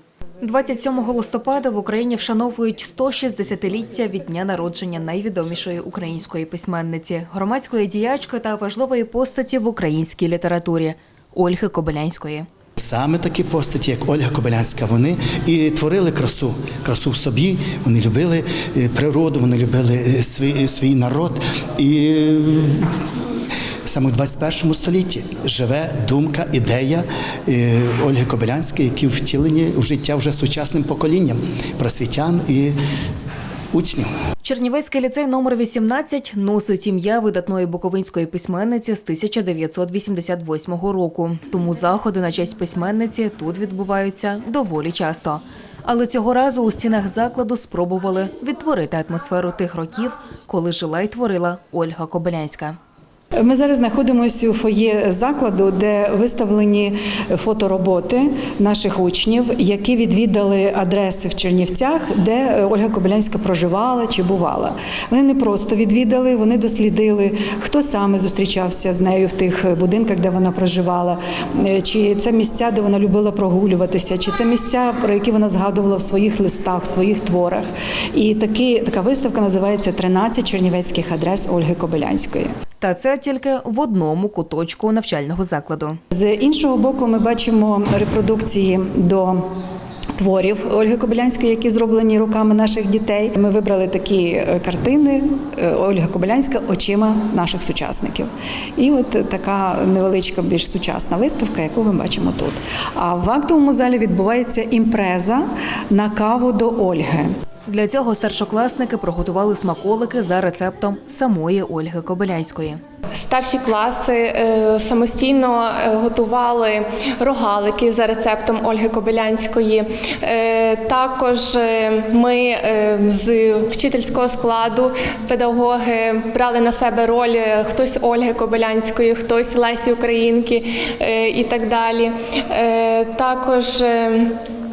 27 листопада в Україні вшановують 160-ліття від дня народження найвідомішої української письменниці, громадської діячки та важливої постаті в українській літературі Ольги Кобилянської. Саме такі постаті, як Ольга Кобилянська, вони і творили красу, красу в собі. Вони любили е, природу, вони любили е, свій, свій народ. І е, саме в 21 столітті живе думка, ідея е, Ольги Кобилянської, які втілені в життя вже сучасним поколінням просвітян і учнів. Чернівецький ліцей номер 18 носить ім'я видатної буковинської письменниці з 1988 року. Тому заходи на честь письменниці тут відбуваються доволі часто. Але цього разу у стінах закладу спробували відтворити атмосферу тих років, коли жила й творила Ольга Кобилянська. Ми зараз знаходимося у фоє закладу, де виставлені фотороботи наших учнів, які відвідали адреси в Чернівцях, де Ольга Кобилянська проживала чи бувала. Вони не просто відвідали, вони дослідили, хто саме зустрічався з нею в тих будинках, де вона проживала, е, чи це місця, де вона любила прогулюватися, чи це місця, про які вона згадувала в своїх листах, в своїх творах. І такі, така виставка називається «13 чернівецьких адрес Ольги Кобилянської. Та це тільки в одному куточку навчального закладу. З іншого боку, ми бачимо репродукції до. Творів Ольги Кобилянської, які зроблені руками наших дітей. Ми вибрали такі е, картини е, Ольга Кобилянська очима наших сучасників. І от така невеличка, більш сучасна виставка, яку ми бачимо тут. А в актовому залі відбувається імпреза на каву до Ольги. Для цього старшокласники приготували смаколики за рецептом самої Ольги Кобилянської. Старші класи е, самостійно е, готували рогалики за рецептом Ольги Кобилянської. Е, Також ми з вчительського складу педагоги брали на себе роль хтось Ольги Кобилянської, хтось Лесі Українки і так далі. Також